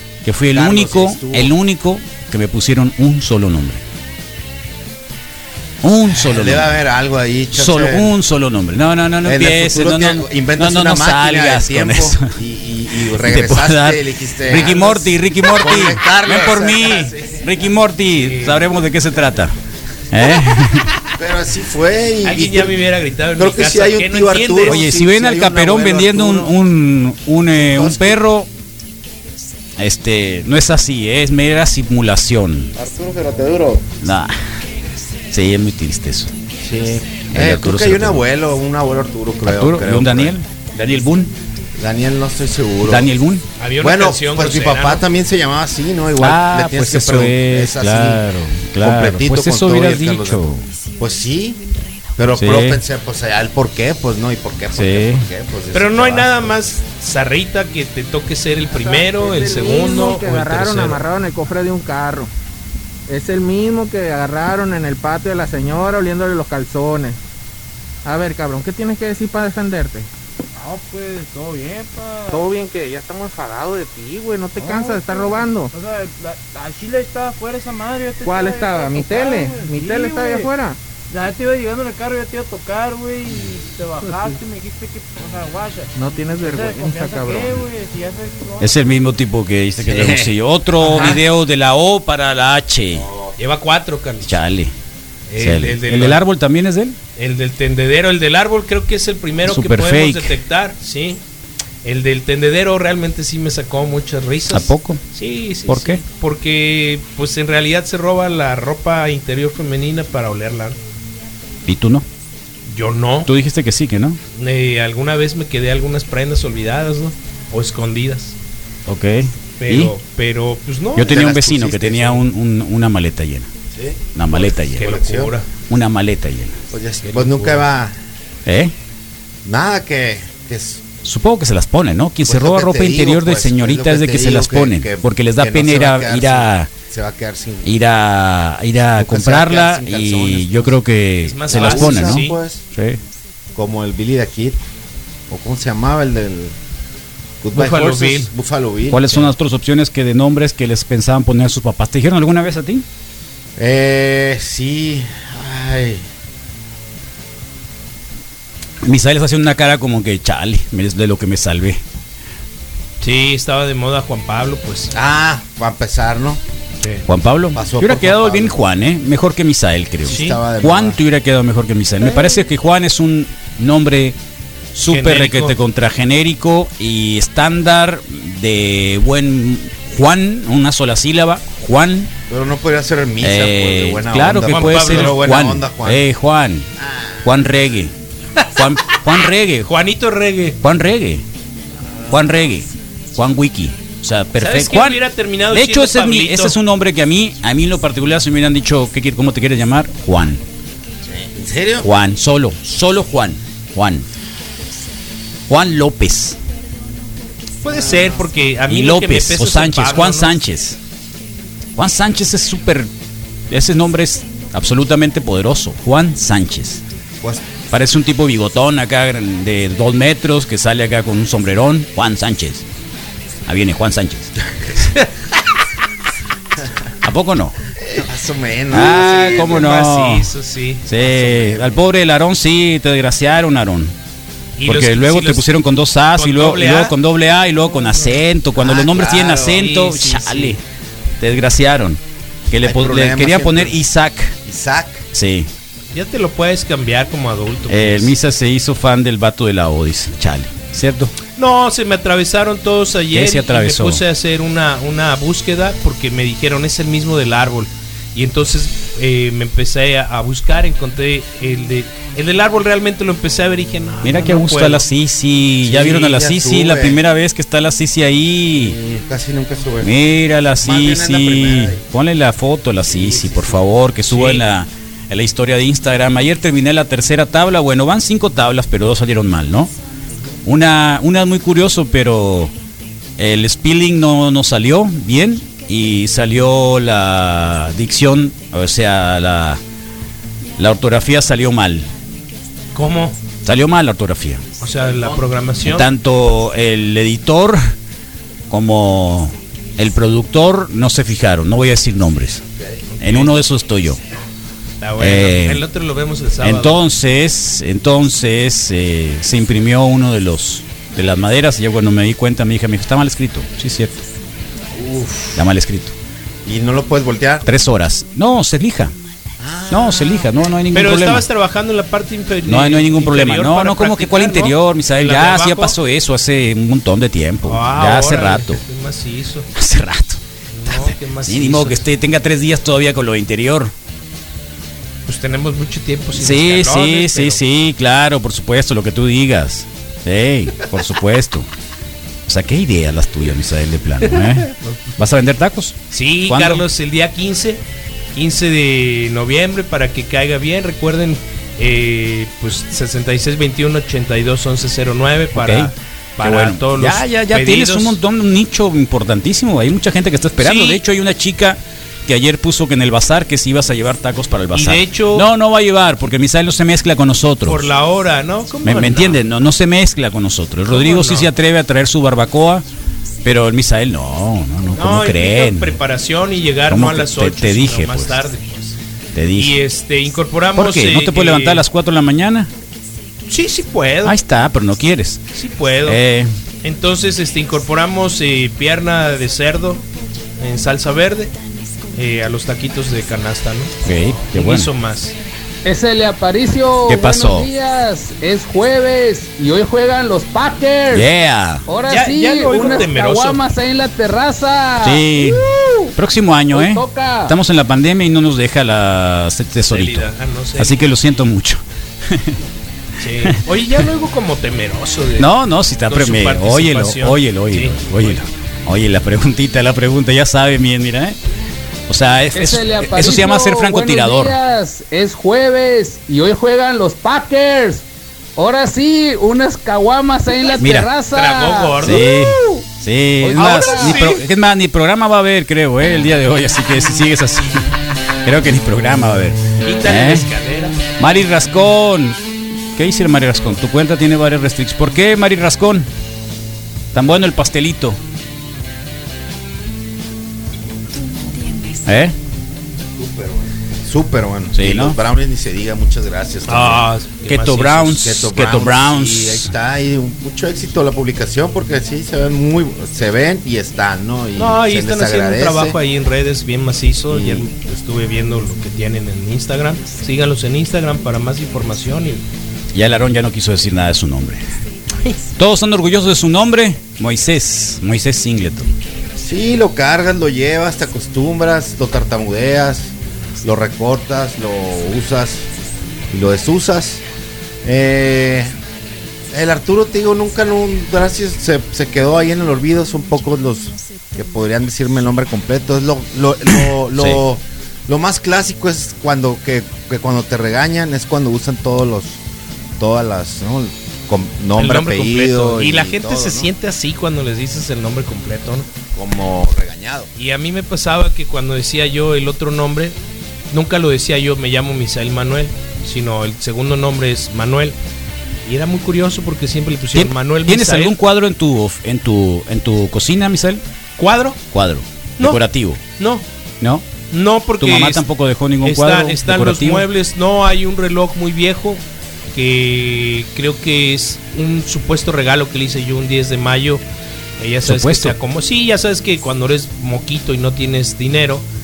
que fui el Carlos, único, estuvo. el único que me pusieron un solo nombre. Un solo nombre. Debe haber algo ahí. chacha. Solo un solo nombre. No, no, no, no En el empieces. No, futuro no, te inventas no, no, una no máquina de salgas con tiempo eso. y- y- y Te puedo regresaste dar, y le dijiste, Ricky "Carlos, Morty, Ricky Morty, ponle Carlos". ven por mí. Sí. Ricky Morty, sabremos de qué se trata. ¿Eh? Pero así fue. Y, Alguien y- ya me hubiera gritado en Creo mi que casa, sí hay un ¿qué no tío entiendes? Arturo. Oye, Sí, si ven sí al hay un caperón abuelo vendiendo un, Arturo. un, un, eh, un Entonces, perro, este, no es así, es mera simulación. Arturo, pero te duro. Nah. Sí, es muy triste eso. Sí. Eh, Arturo creo que se hay lo un tomó. abuelo, un abuelo Arturo, creo. Arturo, creo, ¿y un Daniel? creo. Daniel Boone. Daniel, no estoy seguro. Daniel Boone. Había una Bueno, canción pues mi grosera, papá ¿no? también se llamaba así, ¿no? Igual ah, le tienes pues que eso preguntar, es, así. claro, Claro, completito. pues con eso todo y el hubieras Carlos dicho. Gato. Pues sí, pero Sí. pero pensé, pues allá el por qué, pues no, y por qué, por Sí. qué, por qué, pues, Pero eso no hay te vas, nada pues. más zarrita que te toque ser el primero, el segundo que o el agarraron tercero. amarraron el cofre de un carro. Es el mismo que agarraron en el patio de la señora oliéndole los calzones. A ver, cabrón, ¿qué tienes que decir para defenderte? No, pues, todo bien, pa. pues, Todo bien que ya estamos enfadados de ti, güey. No te cansas de estar robando. O sea, la, la chile estaba afuera esa madre. yo te ¿Cuál iba a estaba? ¿Mi tocar, tele? güey. ¿Mi Sí, tele estaba ahí güey. afuera? Ya te iba llegando en el carro, yo te iba a tocar, güey. Y te bajaste, me dijiste que. O sea, guacha. No tienes ¿Esa vergüenza, desconfianza cabrón. qué, güey? Si ya sabes que- Es el mismo tipo que dice que Sí. le gusta. Y Otro video de la O para la H. Lleva cuatro, Carlos. Chale. El, Chale. El, el del, del árbol también es de él. el del tendedero, el del árbol creo que es el primero Super que podemos fake. detectar, sí. El del tendedero realmente sí me sacó muchas risas. ¿A poco? Sí, sí. ¿Por sí. qué? Porque pues en realidad se roba la ropa interior femenina para olerla. Y tú no. Yo no. Tú dijiste que sí, que no. Eh, alguna vez me quedé algunas prendas olvidadas, ¿no? O escondidas. Ok. Pero, pero, pues no. Yo te tenía un las vecino que pusiste, tenía sí. un- un- una maleta llena. Sí, Una maleta Qué llena. colección. locura. Una maleta llena. Pues, ya- pues nunca va ¿Eh? nada que, que es- Supongo que se las ponen, ¿no? Quien se pues, lo roba que ropa te interior digo, de pues, señorita es lo de que, te se digo, las ponen. que- porque les da que no pena se ir va a, quedar ir a sin- se va a quedar sin ir a ir a Nunca se va a comprarla quedar sin calzones, y yo creo que Es más se las fácil, ponen, ¿no? sí. Pues, Sí. como el Billy the Kid o cómo se llamaba el del Goodbye Buffalo Horses, Bill. Buffalo Bill. ¿Cuáles son las otras opciones que de nombres que les pensaban poner a sus papás? ¿Te dijeron alguna vez a ti? Eh, sí. Ay, Misael hace una cara como que chale, me- es de lo que me salvé. Sí, estaba de moda Juan Pablo, pues. ah, para empezar, ¿no? Juan Pablo. Pasó Te hubiera por quedado Juan bien Pablo. Juan, ¿eh? Mejor que Misael, creo. Sí. Estaba de Juan moda. te hubiera quedado mejor que Misael. Me parece que Juan es un nombre súper Genérico. requete contra genérico y estándar de buen Juan, una sola sílaba, Juan. Pero no podría ser en misa, pues, Eh, de buena claro onda. que Juan puede Pablo, ser pero buena Juan. onda, Juan. Ah. Eh, Juan. Juan Reggae. Juan, Juan Reggae. Ju- Juanito Reggae. Juan Reggae. Juan Reggae. Juan Wiki. O sea, perfecto. quién Juan. hubiera terminado de hecho, siendo ese es, mi- Pablito? ese es un nombre que a mí, a mí en lo particular, se me hubieran dicho, ¿qué, quiere- ¿cómo te quieres llamar? Juan. ¿En serio? Juan. Solo. Solo Juan. Juan. Juan López. Puede ser, porque a mí y lo que me López pesa o es el Sánchez, Pablo, Juan ¿no? Sánchez. Juan Sánchez es súper, ese nombre es absolutamente poderoso, Juan Sánchez. Pues, Parece un tipo bigotón acá de dos metros que sale acá con un sombrerón, Juan Sánchez. Ahí viene Juan Sánchez. ¿A poco no? eh, más o menos. Ah, sí, cómo no. Macizo, sí. Sí, al pobre el Aarón sí, te desgraciaron, Aarón. Y Porque los- luego si te los- pusieron con dos A's con y, luego, doble y A. luego con doble A y luego con acento. Cuando Ah, los nombres tienen claro. acento, Sí, sí, chale. Te desgraciaron. Que le, Hay po- le problemas quería siempre. poner Isaac. Isaac. Sí. Ya te lo puedes cambiar como adulto. El pues. Misa se hizo fan del vato de la Odis. Chale. ¿Cierto? No, se me atravesaron todos ayer. ¿Qué se y atravesó? me puse a hacer una, una búsqueda porque me dijeron es el mismo del árbol. Y entonces eh, me empecé a, a buscar, encontré el de el del árbol realmente lo empecé a ver y dije, no. Mira no, que no gusta puedo. la Sisi. ya Sí, vieron a la ya Sisi. La sube. primera vez que está la Sisi ahí. Sí, Casi nunca sube. Mira la Más bien es la Sisi. primera ahí. Ponle la foto a la Sisi, por favor, que suba Sí. en, la, en la historia de Instagram. Ayer terminé la tercera tabla. Bueno, van cinco tablas, pero dos salieron mal, ¿no? Una, una es muy curioso, pero el spelling no, no salió bien. Y salió la dicción, o sea, la, la ortografía salió mal. ¿Cómo? Salió mal la ortografía. O sea, la programación. Tanto el editor como el productor no se fijaron, no voy a decir nombres. En uno de esos estoy yo. Está bueno. eh, el otro lo vemos el sábado. Entonces, entonces eh, se imprimió uno de los de las maderas y yo cuando me di cuenta mi hija me dijo, está mal escrito. Sí, es cierto. Está mal escrito. Y no lo puedes voltear. Tres horas. No, se elija. No, se elija, no, no hay ningún Ah. Pero problema. estabas trabajando en la parte inferior. No, no hay ningún problema. No, no, como que cuál interior, Misael. Ya, sí, ya pasó eso hace un montón de tiempo. ya hace rato. Ah, Qué macizo. Hace rato. No, Sí, qué macizo. ni modo que esté, tenga tres días todavía con lo interior. Pues tenemos mucho tiempo sin Sí, los sí, calzones, sí, pero- sí, claro, por supuesto, lo que tú digas. Sí, por supuesto. O sea, qué ideas las tuyas, Misael, de plano, ¿eh? ¿Vas a vender tacos? Sí, ¿Cuándo? Carlos, el día 15 15 de noviembre para que caiga bien. Recuerden, eh, pues 66 21 82 11 09 para, Ok. para Qué bueno. todos los. ya, ya, ya tienes pedidos. un montón, un nicho importantísimo. Hay mucha gente que está esperando. Sí. De hecho, hay una chica que ayer puso que en el bazar que si ibas a llevar tacos para el bazar. de hecho- no, no va a llevar porque Misael no se mezcla con nosotros. Por la hora, ¿no? ¿Cómo ¿Me, me no? entienden? No, no se mezcla con nosotros. Rodrigo sí no? se atreve a traer su barbacoa, pero el Misael no, no, no. ¿Cómo No, implica creen? preparación y llegar ¿Cómo no a que las te- 8, te dije, más pues. tarde. Te dije. Y este incorporamos ¿Por qué? ¿No te eh, puedes levantar a las 4 de la mañana? Sí, sí puedo. Ahí está, pero no quieres. Sí puedo. Eh. Entonces, este incorporamos eh, pierna de cerdo en salsa verde eh, a los taquitos de canasta, ¿no? Ok, qué Un bueno. guiso más. Es el Aparicio. ¿Qué pasó? Buenos días. Es jueves y hoy juegan los Packers. Yeah. Ahora Ya- sí, ya lo oigo unas temeroso. caguamas ahí en la terraza. Sí. Próximo año, Hoy ¿eh? toca. Estamos en la pandemia y no nos deja la se- tesorito. Celida. Ah, no sé. Así que lo siento mucho. Sí. Oye, ya luego como temeroso de. No, no, si está Este, con su premio. Óyelo, participación. óyelo, óyelo, Sí. óyelo. Oye, la preguntita, la pregunta, ya sabe, bien, mira, ¿eh? O sea, es- Es es- el eso Aparicio, se llama ser buenos francotirador. días. Es jueves y hoy juegan los Packers. Ahora sí, unas caguamas ahí en la Mira. terraza. Tragó gordo. Sí, sí. Es Ahora más, ni sí. pro- es más, ni programa va a haber, creo, ¿eh? el día de hoy. Así que si sigues así, creo que ni programa va a haber. Quítale la ¿Eh? escalera. Mari Rascón. ¿Qué dice Mari Rascón? Tu cuenta tiene varias restricciones. ¿Por qué, Mari Rascón? Tan bueno el pastelito. ¿Eh? Súper bueno. Sí, Y ¿no? los Brownies ni se diga, muchas gracias. Ah, también. qué Keto macizos. Browns. Keto Browns. Sí, ahí está, y un- mucho éxito la publicación porque sí se ven muy, se ven y están, ¿no? Y No, ahí se están les haciendo un agradece. Mm. trabajo ahí en redes bien macizo. Y- Ya estuve viendo lo que tienen en Instagram. Síganlos en Instagram para más información. Y Ya el Aarón ya no quiso decir nada de su nombre. Todos son orgullosos de su nombre. Moisés. Moisés Singleton. Sí, lo cargas, lo llevas, te acostumbras, lo tartamudeas, lo recortas, lo usas y lo desusas. Eh, el Arturo, te digo, nunca, no, gracias, se, se quedó ahí en el olvido. Son pocos los que podrían decirme el nombre completo. Es lo, lo, lo, lo- lo más clásico es cuando que, que cuando te regañan, es cuando usan todos los, todas las, ¿no? Com- nombre, el nombre apellido. completo. Y, la gente todo, se ¿no? siente así cuando les dices el nombre completo. ¿no? como regañado. Y a mí me pasaba que cuando decía yo el otro nombre, nunca lo decía yo, me llamo Misael Manuel, sino el segundo nombre es Manuel. Y era muy curioso porque siempre le pusieron ¿Tien- Manuel ¿Tienes Misael. algún cuadro en tu, of- en tu, en tu cocina, Misael? cuadro? Cuadro. No. Decorativo. No, ¿no? no porque... Tu mamá es- tampoco dejó ningún Están- cuadro. Están decorativo. los muebles, no hay un reloj muy viejo que creo que es un supuesto regalo que le hice yo un 10 de mayo. Eh, ya sabes Supuesto. que sea como sí, ya sabes que cuando eres moquito y no tienes dinero,